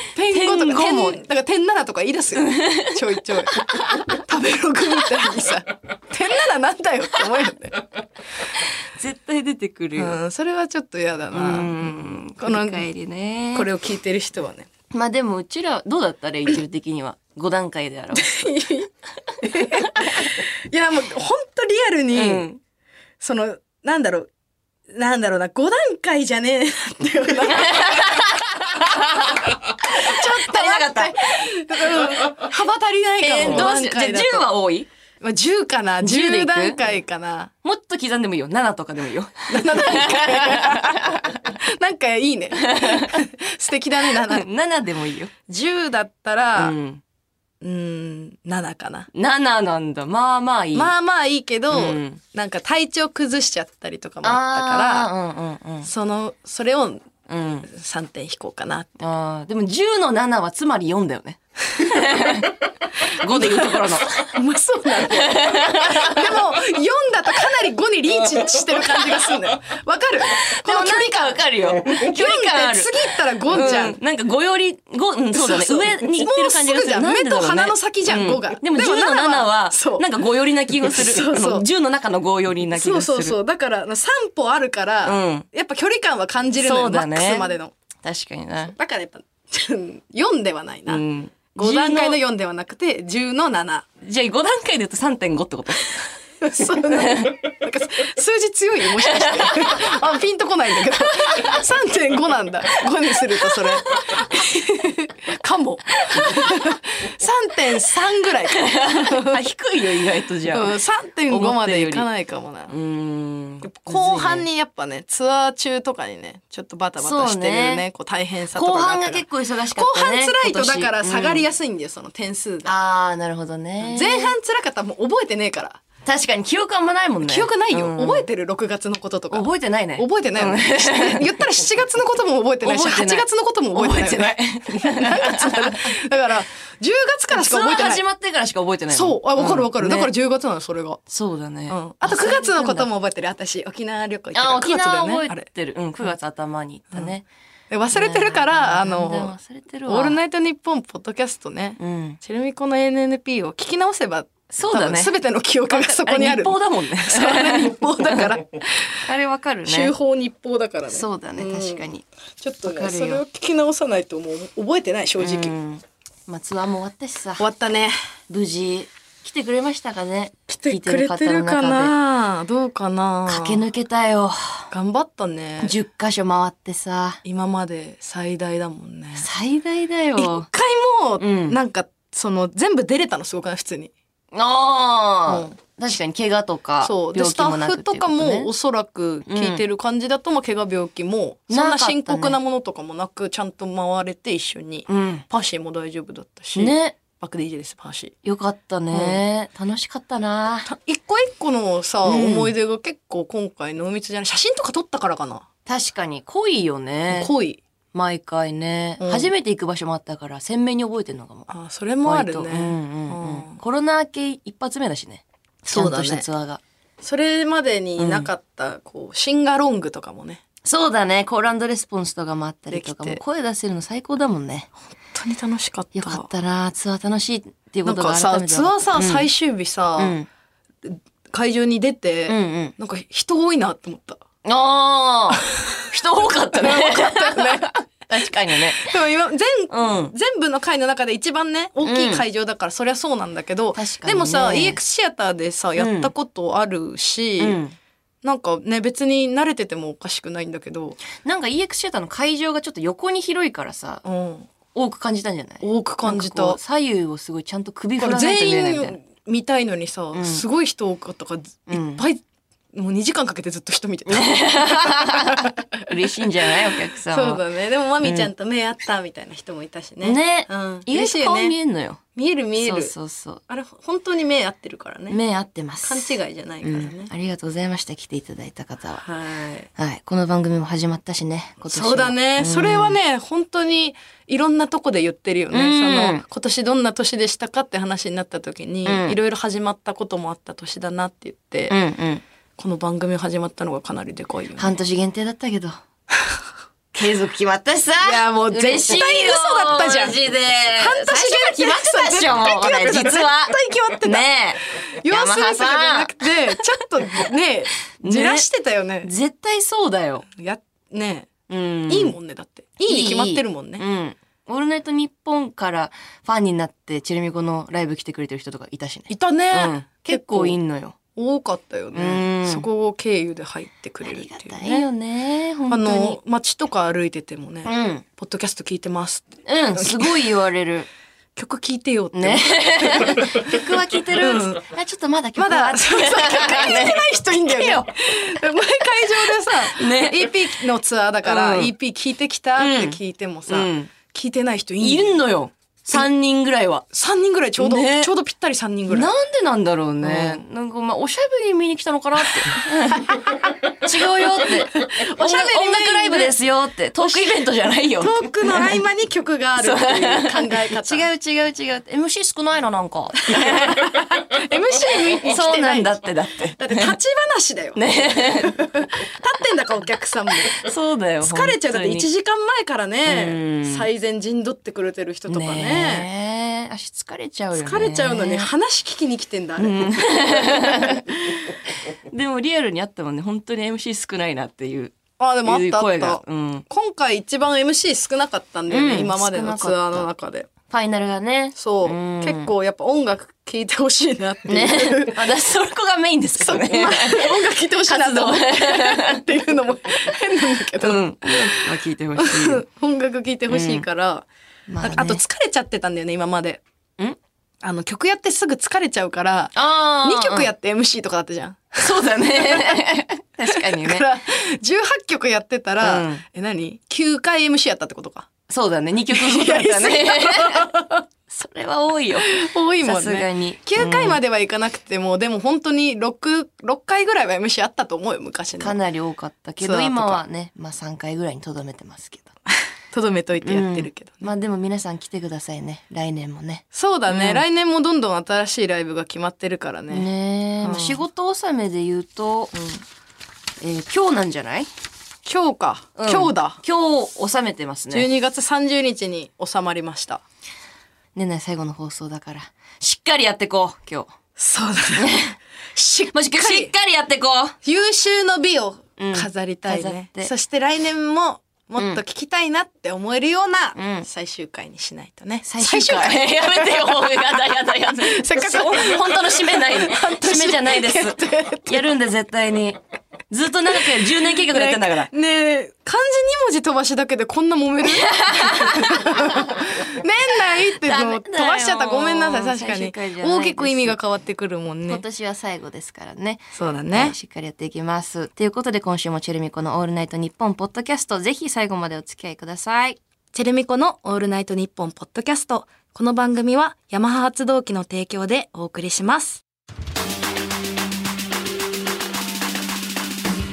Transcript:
点5とか、点点5もなんか点7とか言い出すよ。ちょいちょい。食べログみたいに さ、点7なんだよって思うよね。絶対出てくるよ。うん、それはちょっと嫌だな。うん。この振り返りね。これを聞いてる人はね。まあでも、うちら、どうだったレイチェル的には。5段階であろう。いや、もう本当リアルに、うん。その、なんだろう、なんだろうな、5段階じゃねえなっ ていうな。足りなかった。うん幅足りないえかーも。どうしよう。じゃ5段あ階だと10は多いまあ、10かな、 10でい10く段階かな。もっと刻んでもいいよ。7とかでもいいよ。 7段階。なんかいい ね。素敵だね、7。 7でもいいよ。 10だったうら、うん、ん。 7かな。 7なんだ。まあまあいい。あまあまあいいけど、うんなんか体調崩しちゃったりとかもあったかあー、うんうんら、その、それをうん。うん。 3点引こうかな。ああ、でも10の7はつまり4だよね。5で言うとこ ろの。う まそうなんだよでも、4だとかなり5にリーチしてる感じがするんだよ。わかるこの距離かわかる よ。距離感感。あ4っるて。次行ったら5じゃんう。ん、なんか5より5、うん、そうだねそうそう上に行ってる感じがすもうすぐるじゃんなんでだろう目と鼻の先じゃんう5がでもでも10の7 7ははそうなんか5よりな気がするそうそううん10の中の5よりな気そうがするそうそう。だから、3歩あるから、うんやっぱ距離感は感じるのよ、そうマだッねクスまでの。確かにな、だからやっぱ、4ではないな。うん、 5段階の10 4ではなくて、10の7。じゃあ5段階で言うと3.5っ てことそうなんなんか数字強いよもしかして。 あ、ピンとこないんだけど。3.5なんだ。5にするとそれ。かも。3.3ぐらいか。あ低いよ意外とじゃうあん、3.5までいかないかもな。うんやっぱ後半にやっぱね、ツアー中とかにね、ちょっとバタバタしてるそね、うねこう大変さとか後があ半ったがから結構忙しか後った半ね辛いとだから下がりややすいんだよ、その点数が。ああなるほどね前半辛かったらもう覚えてねえから。確かに記憶あんまないもんね記憶ないよ。うん覚えてる ?6 月のこととか。覚えてないね覚えてないよね。 言ったら7月のことも覚えてないし、覚え8てない月のことも覚覚ええててな。ないい 何月だだから、10月からしツかアー覚えてない始。まってからしか覚えてないもんそう。あ、わかるわかる。うんだからね10月なの、それが。そうだねうん。あと9月のことも覚えてる。私、沖縄旅行行ってあた。沖9月だ縄よね。あ覚えれ。てるうん9月頭に行ったねで忘れてるから、あ全然の、忘れてるわオールナイトニッポンポッドキャストね。うんチェルミコの NNP を聞き直せば、そうだねすべての記憶がそこにある。日報だ もんねそうあれ日報だ から。あれわかるね週報日報だからね。そうだねん確かにちょっとわかね、るよそれを聞き直さないともう覚えてない、正直。うんまあツアーも終わったしさ終わったね。無事来てくれましたかね来てくれてるかなどうかな駆け抜けたよ頑張ったね。 10箇所回ってさ今まで最大だもんね。最大だ一よ回も、うんなんか、その、全部出れたのすごくない普通に。あうあ確かに怪我とかそう。で、病ス気タもなッくってフいうことねかも、おそらく聞いてる感じだと、まあ、怪我病気も、そんななかったね深刻なものとかもなく、ちゃんと回れて一緒に。うんパーシーも大丈夫だったし。ねバック DJ です、パーシー。よかったね楽しかったなた一個一個のさ、うん思い出が結構今回濃密じゃない写真とか撮ったからかな確かに濃いよね濃い毎回ね、うん初めて行く場所もあったから鮮明に覚えてるのかもあそれもある割ね、とうんうんうんうんコロナ明け一発目だしねそうだねちゃんとしたツアーがそれまでになかった、こうシンガロングとかもねそうだねコールレスポンスとかもあったりとかできもうて声出せるの最高だもんね本当に楽しかったよかったなツアー楽しいっていうなこんとかが改さめてツアーさ、うん最終日さ、うん会場に出て、うんうんなんか人多いなって思ったあ ー人多かったね 確かにねでも今全うん全部の回の中で一番ね大きい会場だから、そりゃそうなんだけど確かにねでもさ EX シアターでさやったことあるし、うんなんかね別に慣れててもおかしくないんだけど、なんか EX シアターの会場がちょっと横に広いからさうん、多く感じたんじゃない多く感じなんかこたう左右をすごいちゃんと首振これらないと見れないみたいな全員見たいのにさ、んすごい人多かったから、うんいっぱいもう2時間かけてずっと人見て た。嬉しいんじゃないお客さんはそうだね。でも、まみちゃんと目合ったみたいな人もいたしね。ね、うん。意嬉外しいとよ顔見ね。えんのよ見える見えそうる。そうそあれ、本当に目合ってるからうね。目合ってます勘違いじゃないからうんね、。ありがとうございました来ていただいた方ははい。はいこの番組も始まったしね今年もそうだね、それはね本当にいろんなとこで言ってるよね、うんその今年どんな年でしたかって話になった時に、うんいろいろ始まったこともあった年だなって言って、うんうんこの番組始まったのがかなりでかいよね半年限定だ ったけど継続決まったしさいやもう絶対嬉しいよ嘘だったじゃんマジで半年最初から決まってたでしょもうこれ絶対決まってた実は絶対決まってたねえ様子見とかじゃ山な田くてちょっと ねじらしてたよねさん絶対そうだよやね、うんいいもんねだっていいに決まってるもんねうんオールナイトニッポンからファンになってチェルミコのライブ来てくれてる人とかいたしねいたね、うん、結構いい結のよ構多かったよね、うんそこを経由で入ってくあれるっりがていうたいねよね本あ当にの街とか歩いててもね、うんポッドキャスト聞いてますってうん、すごい言われる。曲聞いてよって、ね。 曲は聴いてる、うんあ、ちょっとまだ曲まは。だそうそう 曲聞いてない人いいんだよねよ 前会場 ねでさ、EP のツアーだから、うん EP 聞いてきたって聞いてもさ、うん聞いてない人いいいんだよるのよ。3人ぐらいは。 3人ぐらいちょうど、ねちょうどぴったり3人ぐらいなんでなんだろうね。なんかまあ、おしゃべり見に来たのかなって。 違うよって。おしゃべり音楽ライブですよって。トークイベントじゃないよ。トークの合間に曲があるっていう考え 方違う違う違う。MC 少ないのなん か。 MC 見に来てないそうなんだって、だって。だって立ち話 だよ、ね。立ってんだからお客さんもそうだよ。疲れちゃうだって1時時間前からねうん最善陣取ってくれてる人とかねねえ。足疲れちゃうよね。疲れちゃうのに話聞きに来てんだあれ、でもリアルにあったもんね本当に MC 少ないなっていうあでもあっいうたあ声っがた、うん今回一番 MC 少なかったんだよね、うん今までのツアーの中でファイナルがねそう、うん結構やっぱ音楽聴いてほしいなっていう、 ね私そこがメインですからね音楽聴いてほしいなと思ってっていうのも変なんだけうど、んまあ聞いてほしいよ音楽聴いてほしいから、 まあねあと疲れちゃってたんだよね今までんあの曲やってすぐ疲れちゃうからあ2曲やっって MC とかだったじゃんそうだ ね確かにだねから18曲やってたら、うんえ何9回 MC やったってことかそうだね2曲分だったね それは多いよ多いもんねさすがに9回まではいかなくても、でも本当に 6, 6回ぐらいは MC あったと思うよ昔かのなり多かったけツアどーとか今はねまあ3回ぐらいにとどめてますけどとどめといてやってるけど、うんまあでも皆さん来てくださいね来年もねそうだね、来年もどんどん新しいライブが決まってるからねねえ、まあ仕事納めで言うと、えー今日なんじゃない、今日か、うん今日だ今日納めてますね12月30日に収まりました年内最後の放送だからしっかりやってこう今日そうだねしっか もしくはしっりかりやってこう優秀の美を飾りたいうん飾っね、てそして来年ももっと聞きたいなって思えるよううなん最終回にしないとね、最終回 やめてよやだやだや だせっかくそう 本当の締めない締めじゃないですやってやるんで絶対にずっと長くやる10年計画でやってんだ から、ねえ、漢字2文字飛ばしだけでこんな 揉める年内ってダもメうだよ飛ばしちゃったごめんなさい確か最終に回じゃないです大きく意味が変わってくるもん今ね年は最後ですからねそうだはねいしっかりやっていきます。ということで今週もチェルミコのオールナイトニッポンポッドキャストぜひ最後までお付き合いください。チェルミコのオールナイトニッポンポッドキャストこの番組はヤマハ発動機の提供でお送りします